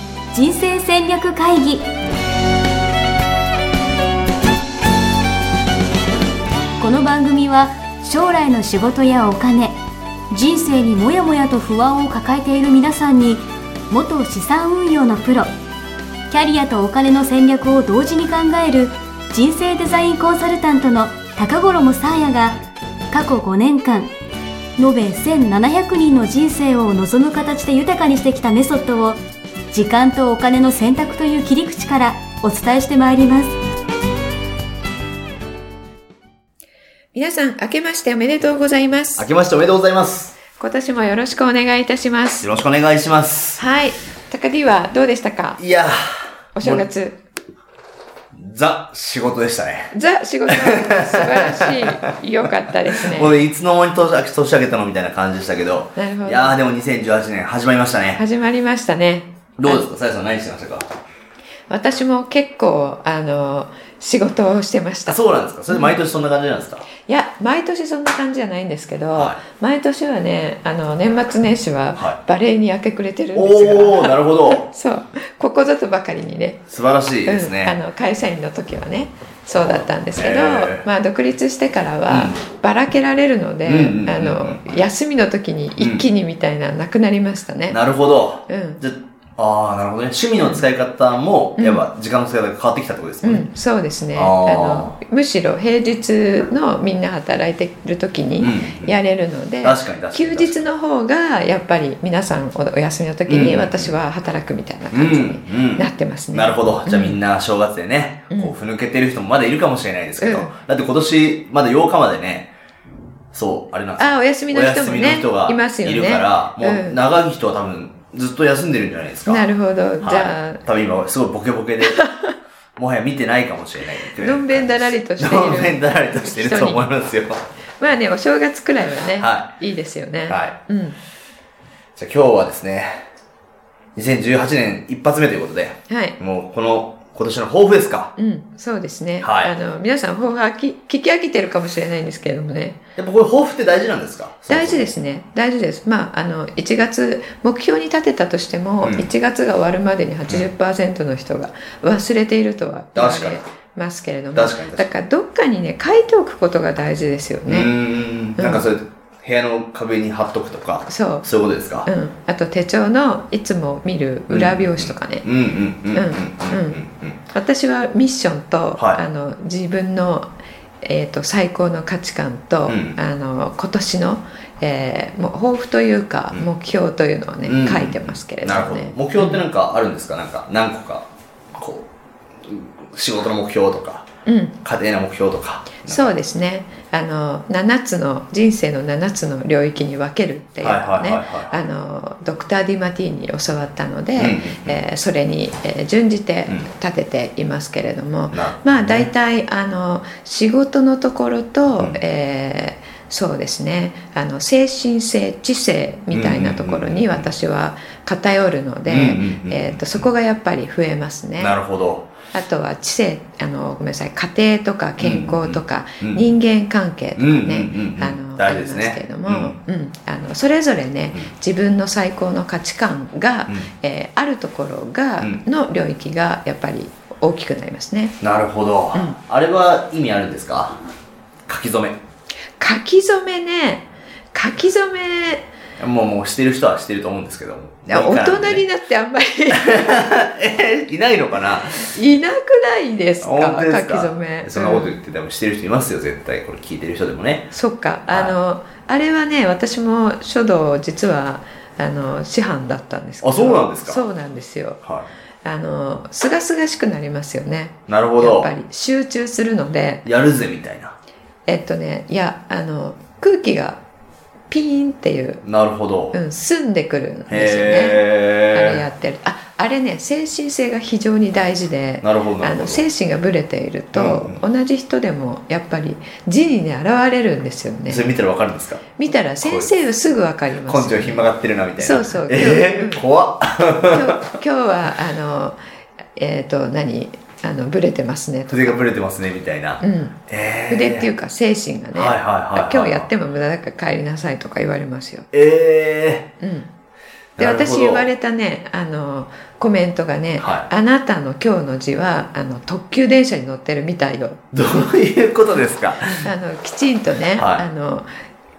人生戦略会議この番組は将来の仕事やお金人生にもやもやと不安を抱えている皆さんに元資産運用のプロキャリアとお金の戦略を同時に考える人生デザインコンサルタントの高頃もさあやが過去5年間延べ1700人の人生を望む形で豊かにしてきたメソッドを時間とお金の選択という切り口からお伝えしてまいります皆さん、明けましておめでとうございます明。けましておめでとうございます。今年もよろしくお願いいたします。よろしくお願いします。はい。高 D はどうでしたかいやお正月。ー、ザ、仕事でしたね。ザ、仕事は素晴らしい。良かったですね。もういつの間に年明け年明けたのみたいな感じでしたけど。なるほどいやー、でも2018年始まりましたね。始まりましたね。どうですかさやさん何してましたか私も結構、あの、仕事をしてましあた。いそうなんですかそれで毎年そんな感じなんですか、や、毎年そんな感じじゃないんですけど、は毎年はね、あの、年末年始ははバレエに明け暮れてるんですが、おー、なるほど。そう、ここぞとばかりにね、素晴らしいですうん、あね。の会社員の時はねそうだったんですけど、へーまあ、独立してからはばらけられるので、うんうんうんうんあの休みの時に一気にみたいなのなくなりましたね。なるほど。うんじゃあー、なるほどね。趣味の使い方も、うんやっぱ時間の使い方が変わってきたってことですうよね。ん、そうですねああーのむしろ平日のみんな働いてる時にうんやれるので、確かに確か休に。日の方がやっぱり皆さんおお休みの時にうん私は働くみたいなうん、う感じにん。なってますね。なるほど。じゃあみんな、な正月でね、うんこう、ふぬけてる人もまだいるかもしれないですけど、うんだって今年、まだ8日までね、そう、あれなんですよあお休みのお人も休みのね人がいますよね。いるから、もううん長い人は多分ずっと休んでるんじゃないですか。なるほほど、じゃあ多分今すごいボケボケで、 もはや見てないかもしれないっていうのんべんだらりとしているのんべんだらりとしてると思いますよ。はまあね、お正月くらいはね、、はいいですよね。い。うん。じゃあ今日はですね、2018年一発目ということで、はい。もうこの今年の抱負ですか。うん、そうですね。はいあの、皆さん、抱負はき聞き飽きてるかもしれないんですけれどもね。やっぱこれ抱負って大事なんですか大事でですすね。大事です。まあ、あの、1月、目標に立てたとしても、うん1月が終わるまでに80%の人が忘れているとは言われ確かにますけれども。確かに確かだにから、どっかにね、書いておくことが大事ですようーね。んなんかそれ、部屋の壁に貼っとくとか、そう。そういうことですかう、ん。あと、手帳のいつも見る裏表紙とかね。うん、うんうんうんうんうんうん私はミッションと、はいあの自分の、えー、と最高の価値観と、うんあの今年の、えーもう抱負というか、うん目標というのをね、うん書いてますけれどなるもほどね。目標ってなんかあるんですかなんか何個か、こう、仕事の目標とか、うんうん家庭の目標とか。そうですねあの7つの人生の7つの領域に分けるっていうのはいをはいはいねはいあのドクター・ディマティーに教わったので、うんうんうんえーそれに、えー準じてうん立てていますけれども、なるほどねまあ大体あの仕事のところと、うんえーそうですねあの精神性知性みたいなところにうんうんうんうん私は偏るので、うんうんうんえー、とそこがやっぱり増えますね。なるほど。あとは知性あのごめんなさい家庭とか健康とか、うんうん人間関係とかねうんうんうんうんあのあ大事りでますすねけれども、うんあのそれぞれね、うん自分の最高の価値観が、うんえーあるところが、うんの領域がやっぱり大きくなりますね。なるほど、うんあれは意味あるんですか書き初め。書き初めね書き初めもう、もうしてる人はしてると思うんですけども。大人にななってあんまり え いないのかないなくないです本か当です書きか初めそんなことうん言って多分してる人いますよ、絶対。これ聞いてる人でもね。そっかあの、あれはね私も書道実はあの師範だったんですけどあそうなんですかそうなんですよはあのすがすがしくなりますよねい。なるほやっどぱ。り集中するのでやるぜ、みたいな。えっとねいやあの空気がピーンっていう、なるほど。うん、澄んでくるんですよねあれへやってるああれね精神性が非常に大事でー。なるほど、あなるほのど。精神がぶれていると、う同じ人でもやっぱり字にね現れるんですよねそれ見たらわかるんですか見たら先生はすぐ分かります根性ひん曲がってるな、みたいな。そうそうえー、怖っ。今日今日はあのえっ、と何あのブレてますねと筆がブレてますねみたいな、うん、えー筆っていうか精神がね、はいはいはいはい今日やっても無駄だから帰りなさいとか言われますよ、えうん、ー、でなるほ私ど言われたねあのコメントがね、はあなたの今日の字はあの特急電車に乗ってるみたいよ」どういうことですかあのきちんとね、はいあの